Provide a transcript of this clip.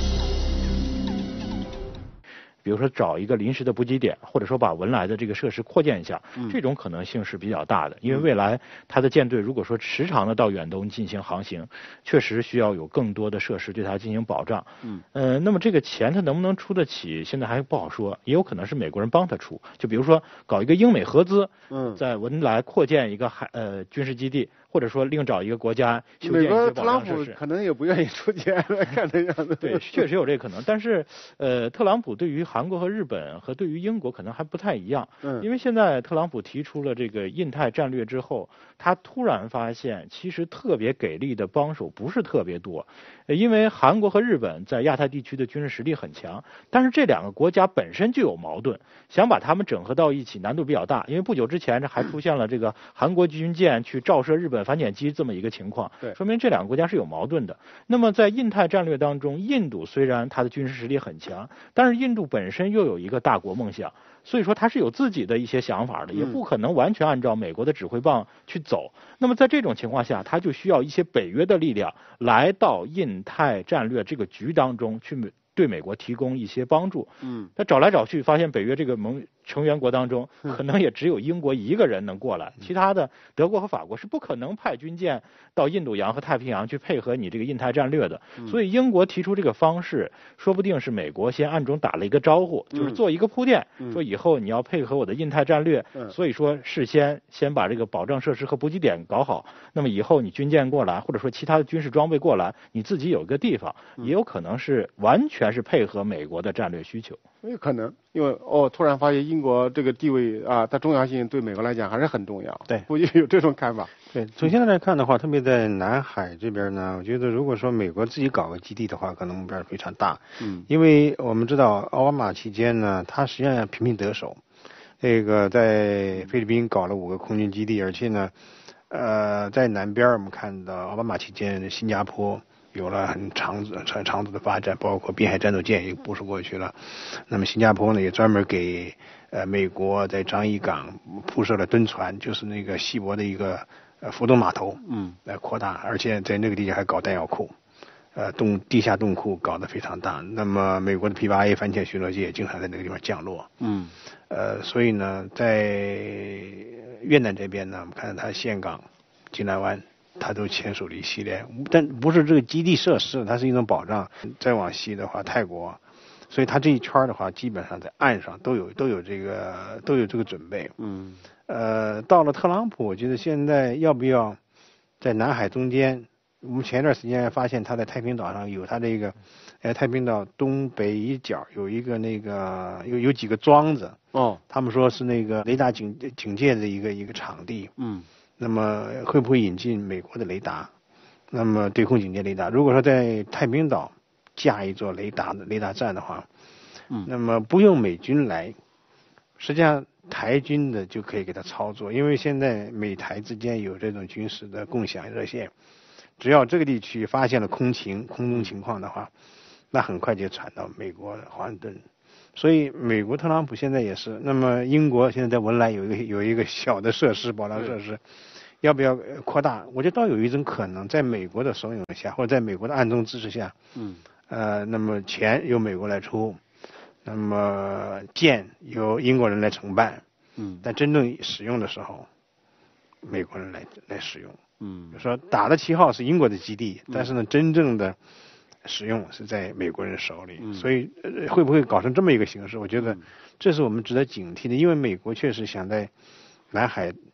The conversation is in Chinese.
比如说找一个临时的补给点，或者说把文莱的这个设施扩建一下，这种可能性是比较大的。因为未来它的舰队如果说时常的到远东进行航行，确实需要有更多的设施对它进行保障。嗯，呃，那么这个钱它能不能出得起，现在还不好说，也有可能是美国人帮他出。就比如说搞一个英美合资，在文莱扩建一个海呃军事基地。或者说另找一个国家修建一些保障设施，可能也不愿意出钱，看这样子。对，确实有这可能。但是，呃，特朗普对于韩国和日本和对于英国可能还不太一样。嗯。因为现在特朗普提出了这个印太战略之后，他突然发现，其实特别给力的帮手不是特别多。因为韩国和日本在亚太地区的军事实力很强，但是这两个国家本身就有矛盾，想把他们整合到一起难度比较大。因为不久之前这还出现了这个韩国军舰去照射日本。反潜机这么一个情况，对，说明这两个国家是有矛盾的。那么在印太战略当中，印度虽然它的军事实力很强，但是印度本身又有一个大国梦想，所以说它是有自己的一些想法的，也不可能完全按照美国的指挥棒去走。那么在这种情况下，它就需要一些北约的力量来到印太战略这个局当中去，对美国提供一些帮助。嗯，他找来找去，发现北约这个盟。成员国当中，可能也只有英国一个人能过来，其他的德国和法国是不可能派军舰到印度洋和太平洋去配合你这个印太战略的。所以英国提出这个方式，说不定是美国先暗中打了一个招呼，就是做一个铺垫，说以后你要配合我的印太战略，所以说事先先把这个保障设施和补给点搞好。那么以后你军舰过来，或者说其他的军事装备过来，你自己有一个地方，也有可能是完全是配合美国的战略需求。有可能，因为哦，突然发现英国这个地位啊，它重要性对美国来讲还是很重要。对，估计有这种看法。对，从现在来看的话，特别在南海这边呢，我觉得如果说美国自己搞个基地的话，可能目标非常大。嗯。因为我们知道奥巴马期间呢，他实际上频频得手，那个在菲律宾搞了五个空军基地，而且呢，呃，在南边我们看到奥巴马期间新加坡。有了很长子、长长子的发展，包括滨海战斗舰也部署过去了。那么新加坡呢，也专门给呃美国在樟宜港铺设了蹲船，就是那个西伯的一个呃浮动码头，嗯，来扩大，而且在那个地方还搞弹药库，呃，洞地下洞库搞得非常大。那么美国的 P-8A 反潜巡逻机也经常在那个地方降落，嗯，呃，所以呢，在越南这边呢，我们看到它岘港、金兰湾。它都签署了一系列，但不是这个基地设施，它是一种保障。再往西的话，泰国，所以它这一圈的话，基本上在岸上都有都有这个都有这个准备。嗯。呃，到了特朗普，我觉得现在要不要在南海中间？我们前一段时间发现他在太平岛上有他这个，呃，太平岛东北一角有一个那个有有几个庄子。哦。他们说是那个雷达警警戒的一个一个场地。嗯。那么会不会引进美国的雷达？那么对空警戒雷达，如果说在太平岛架一座雷达的雷达站的话，嗯，那么不用美军来，实际上台军的就可以给他操作，因为现在美台之间有这种军事的共享热线，只要这个地区发现了空情空中情况的话，那很快就传到美国华盛顿。所以美国特朗普现在也是，那么英国现在在文莱有一个有一个小的设施保障设施，要不要扩大？我觉得倒有一种可能，在美国的怂恿下，或者在美国的暗中支持下，嗯，呃，那么钱由美国来出，那么舰由英国人来承办，嗯，但真正使用的时候，美国人来来使用，嗯，说打的旗号是英国的基地，但是呢，真正的。使用是在美国人手里，所以会不会搞成这么一个形式？我觉得这是我们值得警惕的，因为美国确实想在南海